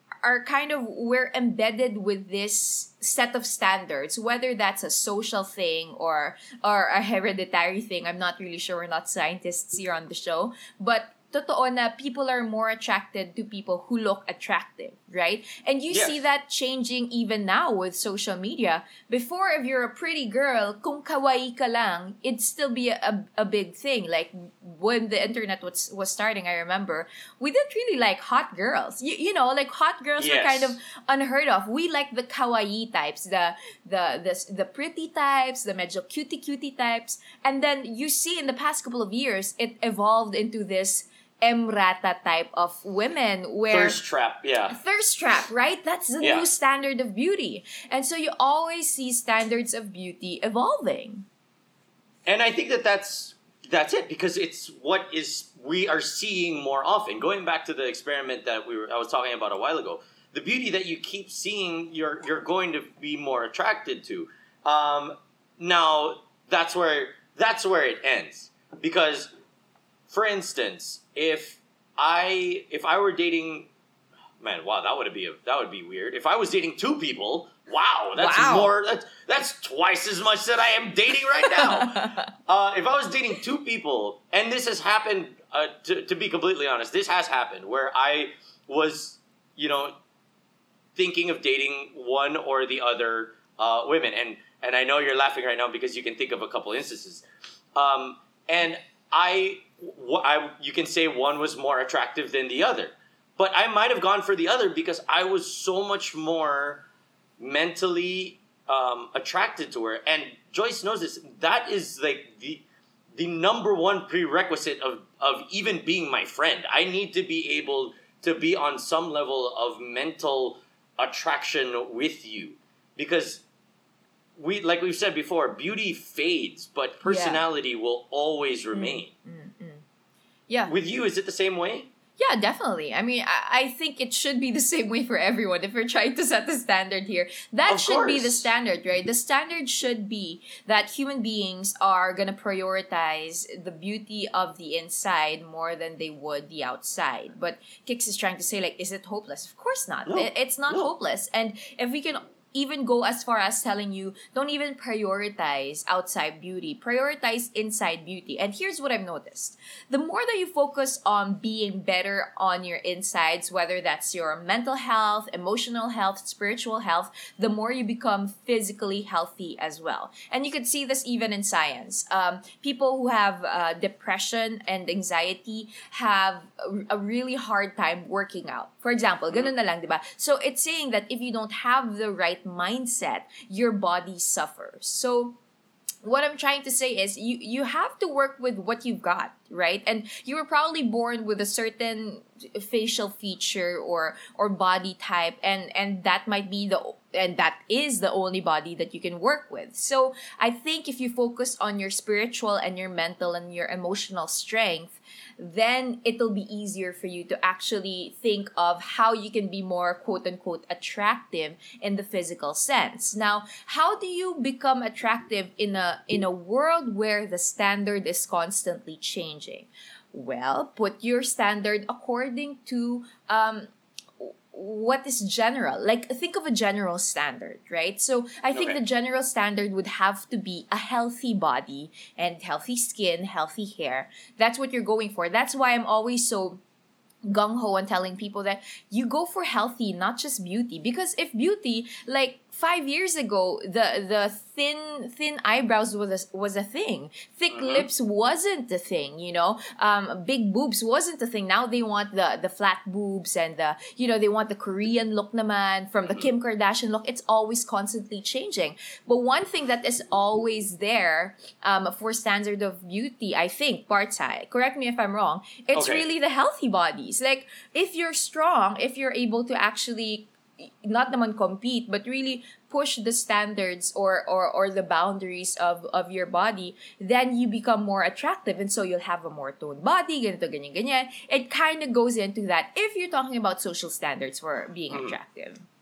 are kind of we're embedded with this set of standards whether that's a social thing or or a hereditary thing. I'm not really sure. We're not scientists here on the show. But totoo na people are more attracted to people who look attractive, right? And you Yes. see that changing even now with social media. Before, if you're a pretty girl, kung kawaii ka lang, it'd still be a, a, a big thing. Like when the internet was was starting, I remember we didn't really like hot girls. You, you know, like hot girls were kind of unheard of. We like the kawaii types, the the the the pretty types, the medyo cutie cutie types, and then you see in the past couple of years, it evolved into this emrata type of women where Thirst trap, yeah. thirst trap, right? That's the Yeah. new standard of beauty. And so you always see standards of beauty evolving. And I think that that's That's it because it's what is we are seeing more often. Going back to the experiment that we were I was talking about a while ago, the beauty that you keep seeing, you're you're going to be more attracted to. Um, now that's where that's where it ends because, for instance, if I if I were dating, man, wow, that would be a, that would be weird. If I was dating two people, wow, that's Wow. more that's that's twice as much that I am dating right now. Uh, if I was dating two people, and this has happened, uh, to, to be completely honest, this has happened where I was, you know, thinking of dating one or the other uh, women, and and I know you're laughing right now because you can think of a couple instances, um, and I, I, you can say one was more attractive than the other, but I might have gone for the other because I was so much more mentally um, attracted to her, and Joyce knows this. That is like the the number one prerequisite of of even being my friend. I need to be able to be on some level of mental attraction with you. Because we like we've said before beauty fades but personality will always remain yeah. with you is it the same way Yeah, definitely. I mean, I, I think it should be the same way for everyone if we're trying to set the standard here. That Of should be the standard, right? The standard should be that human beings are going to prioritize the beauty of the inside more than they would the outside. But Kix is trying to say, like, is it hopeless? Of course not. No. It- it's not No. hopeless. And if we can even go as far as telling you don't even prioritize outside beauty. Prioritize inside beauty. And here's what i've noticed. The more that you focus on being better on your insides whether that's your mental health emotional health spiritual health the more you become physically healthy as well. And you could see this even in science. Um, people who have uh, depression and anxiety have a, a really hard time working out for example ganun mm-hmm. na lang diba so it's saying that if you don't have the right mindset your body suffers. So what I'm trying to say is you you have to work with what you've got, right? And you were probably born with a certain facial feature or or body type and and that might be the and that is the only body that you can work with. So I think if you focus on your spiritual and your mental and your emotional strength, then it'll be easier for you to actually think of how you can be more quote unquote attractive in the physical sense. Now, how do you become attractive in a in a world where the standard is constantly changing? Well, put your standard according to um, what is general. Like think of a general standard right? So i think Okay. the general standard would have to be a healthy body and healthy skin healthy hair. That's what you're going for. That's why i'm always so gung-ho on telling people that you go for healthy not just beauty. Because if beauty like five years ago the the thin thin eyebrows was a, was a thing. Thick Mhm. lips wasn't a thing you know? Um, big boobs wasn't a thing. Now they want the the flat boobs and the you know they want the korean look naman from the kim kardashian look. It's always constantly changing. But one thing that is always there um, for standard of beauty i think Bartai, correct me if i'm wrong it's Okay. really the healthy bodies. Like if you're strong if you're able to actually not naman compete but really push the standards or or, or the boundaries of of your body then you become more attractive and so you'll have a more toned body ganito ganyan ganyan it kind of goes into that if you're talking about social standards for being Mhm. attractive